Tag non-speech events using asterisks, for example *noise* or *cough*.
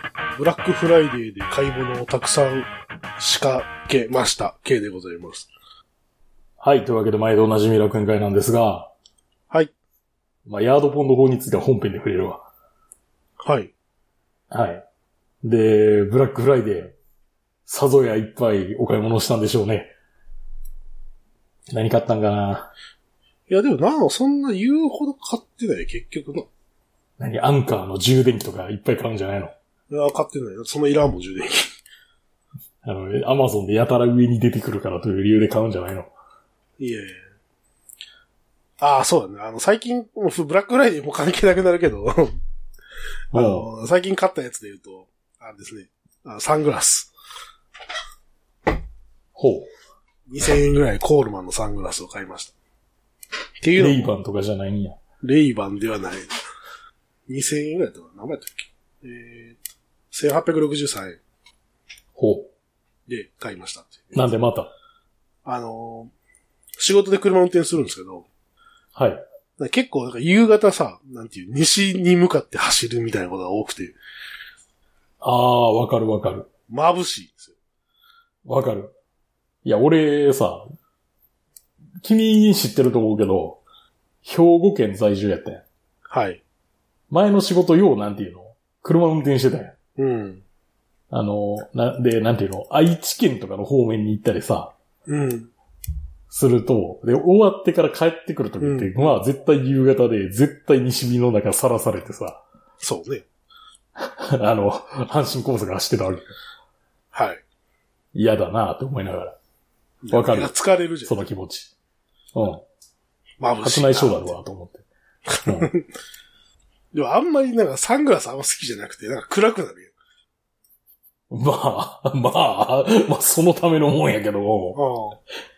ブラックフライデーで買い物をたくさん仕掛けました。K でございます。はい、というわけで毎度おなじみ楽園会なんですが、はい。まあ、ヤードポンド法については本編で触れるわ。はい。はい。で、ブラックフライデー、さぞやいっぱいお買い物をしたんでしょうね。何買ったんかないや、でもな、そんな言うほど買ってない、結局の。何アンカーの充電器とかいっぱい買うんじゃないのいや買ってないな。そのいらんもん充電器。あの、アマゾンでやたら上に出てくるからという理由で買うんじゃないのいやいやああ、そうだね。あの、最近、 *laughs* もうふブラックフライデーもう関係なくなるけ *laughs* ど、あもの、最近買ったやつで言うと、あれですね。あのサングラス。う、ほう。 2000円ぐらいコールマンのサングラスを買いました。っていうのもレイバンとかじゃないんや。レイバンではない。2000円ぐらいだったかな。何倍だったっけえー、1863円ほで買いましたっていうう。なんでまた。あのー仕事で車運転するんですけど、はい。結構なんか夕方さ、なんていう、西に向かって走るみたいなことが多くて、ああ、わかるわかる。眩しいんですよ。わかる。いや、俺さ、君知ってると思うけど、兵庫県在住やったやん。はい。前の仕事ようなんていうの車運転してたやん。うん。あの、な、で、なんていうの愛知県とかの方面に行ったりさ、うん。すると、で、終わってから帰ってくるときって、まあ絶対夕方で、絶対西日の中さらされてさ、 *laughs* そうね。あの、阪神高速走ってたわけ。はい。嫌だなって思いながら。わかるいや。疲れるじゃそん。の気持ち。うん。眩し発いな。内障だろうなと思って。うんでもあんまりなんかサングラスあんま好きじゃなくて、なんか暗くなるよ。まあ、まあ、まあ、そのためのもんやけど、ああ。